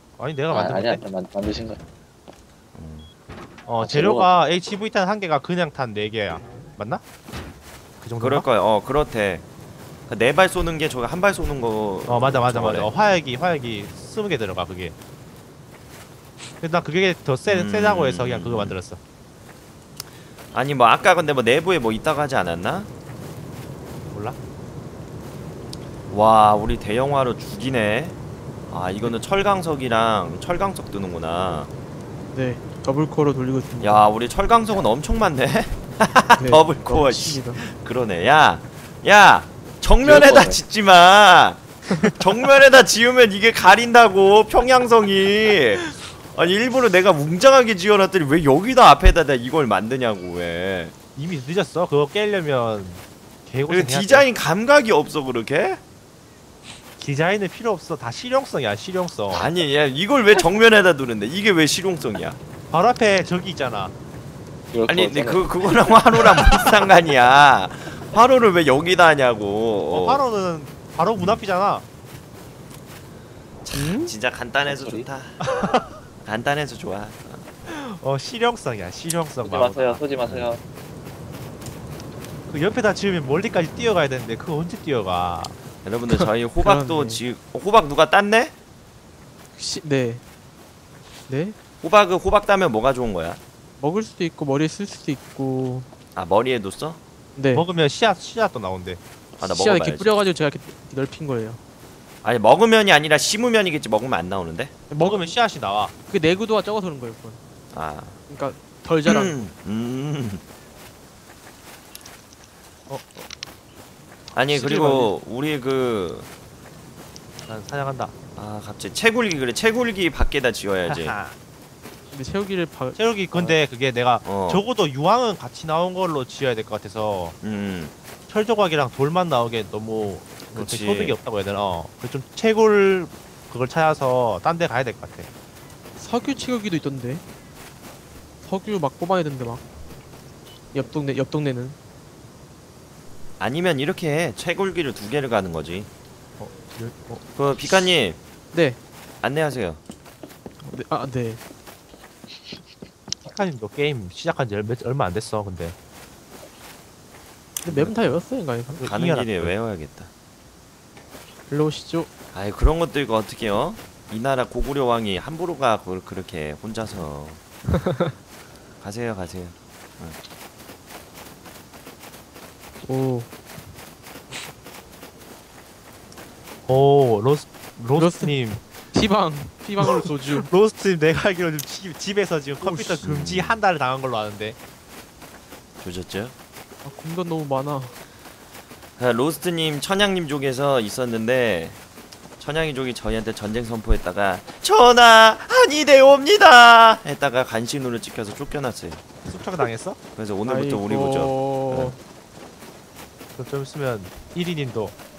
아니 내가 아, 만든 아니야 건데. 만, 만드신 거. 어 아, 재료가 HV 탄 한 개가 그냥 탄 네 개야. 맞나? 그 정도. 그럴 거야. 어 그렇대. 네 발 쏘는 게 저거 한 발 쏘는 거. 어 맞아 맞아 저거래. 맞아. 어, 화약이 화약이 스무 개 들어가 그게. 근데 나 그게 더 세, 음. 세다고 해서 그냥 그거 만들었어. 아니 뭐 아까 근데 뭐 내부에 뭐 있다고 하지 않았나? 몰라? 와 우리 대형화로 죽이네 아 이거는 철강석이랑 철강석 뜨는구나 네. 더블코어로 돌리고 있습니다. 야 우리 철강석은 엄청 많네 네, 더블 코어, 씨. 그러네 야 야 정면에다. 짓지 마 정면에다 지으면 이게 가린다고 평양성이 아니 일부러 내가 웅장하게 지어놨더니 왜 여기다 앞에다 이걸 만드냐고 왜 이미 늦었어. 그거 깨려면 개고생. 그 디자인 감각이 없어 그렇게? 디자인은 필요 없어. 다 실용성이야 실용성. 아니 야 이걸 왜 정면에다 두는데 이게 왜 실용성이야 바로 앞에 저기 있잖아. 아니 근데. 그 그거랑 화로랑 무슨 상관이야? 화로를 왜 여기다 하냐고. 어, 바로는 바로 문 앞이잖아. 음? 진짜 간단해서 소리? 좋다. 간단해서 좋아. 어 실용성이야 실용성. 쏘지. 마세요. 쏘지 마세요. 그 옆에다 지으면 멀리까지 뛰어가야 되는데 그거 언제 뛰어가? 여러분들 저희 호박도. 지 어, 호박 누가 땄네? 시, 네. 네. 호박은 호박 따면 뭐가 좋은 거야? 먹을 수도 있고 머리에 쓸 수도 있고. 아 머리에도 써? 네. 먹으면 씨앗 씨앗도 나온대. 아 나 씨앗 이렇게 먹어봐야지. 뿌려가지고 제가 이렇게 넓힌 거예요. 아니 먹으면이 아니라 심으면이겠지. 먹으면 안 나오는데? 먹으면 씨앗이 나와. 그 내구도가 적어서 그런 거예요. 그건. 아. 그러니까 덜 자란. 음. 음. 어. 아니 시리 그리고 우리 그 난 사냥한다. 아 갑자기 채굴기 그래 채굴기 밖에다 지어야지. 근데 채우기를 바... 체력이 근데 그게 내가 어. 적어도 유황은 같이 나온 걸로 지어야 될 것 같아서 음. 철조각이랑 돌만 나오게 너무 그렇게 그치. 소득이 없다고 해야 되나? 어. 그좀 채굴 그걸 찾아서 딴 데 가야 될 것 같아. 석유 채우기도 있던데. 석유 막 뽑아야 된대 막. 옆 동네 옆 동네는 아니면 이렇게 해. 채굴기를 두 개를 가는 거지. 어, 여- 어, 그 비카님 네. 안내하세요. 네. 아 네. 피카님도 게임 시작한 지 얼마, 얼마 안 됐어 근데 근데 맵은 다 이거. 가는 길에. 외워야겠다. 일로 오시죠. 아이 그런 것도 이거 어떻게 요? 이 나라 고구려 왕이 함부로 가 그걸 그렇게 혼자서 가세요 가세요. 오. 오 로스 로스트님 피방. 피방으로 소주. 로스트님 내가 알기로 지금 집, 집에서 지금 컴퓨터 오씨. 금지 한 달을 당한 걸로 아는데 조졌죠? 아, 공간 너무 많아. 아, 로스트님 천양님 족에서 있었는데 천양이족이 저희한테 전쟁 선포했다가 전하 아니되옵니다 했다가 간신으로 찍혀서 쫓겨났어요. 숙청 당했어? 그래서 오늘부터 아이고. 우리 보죠. 그럼 좀 있으면 1인님도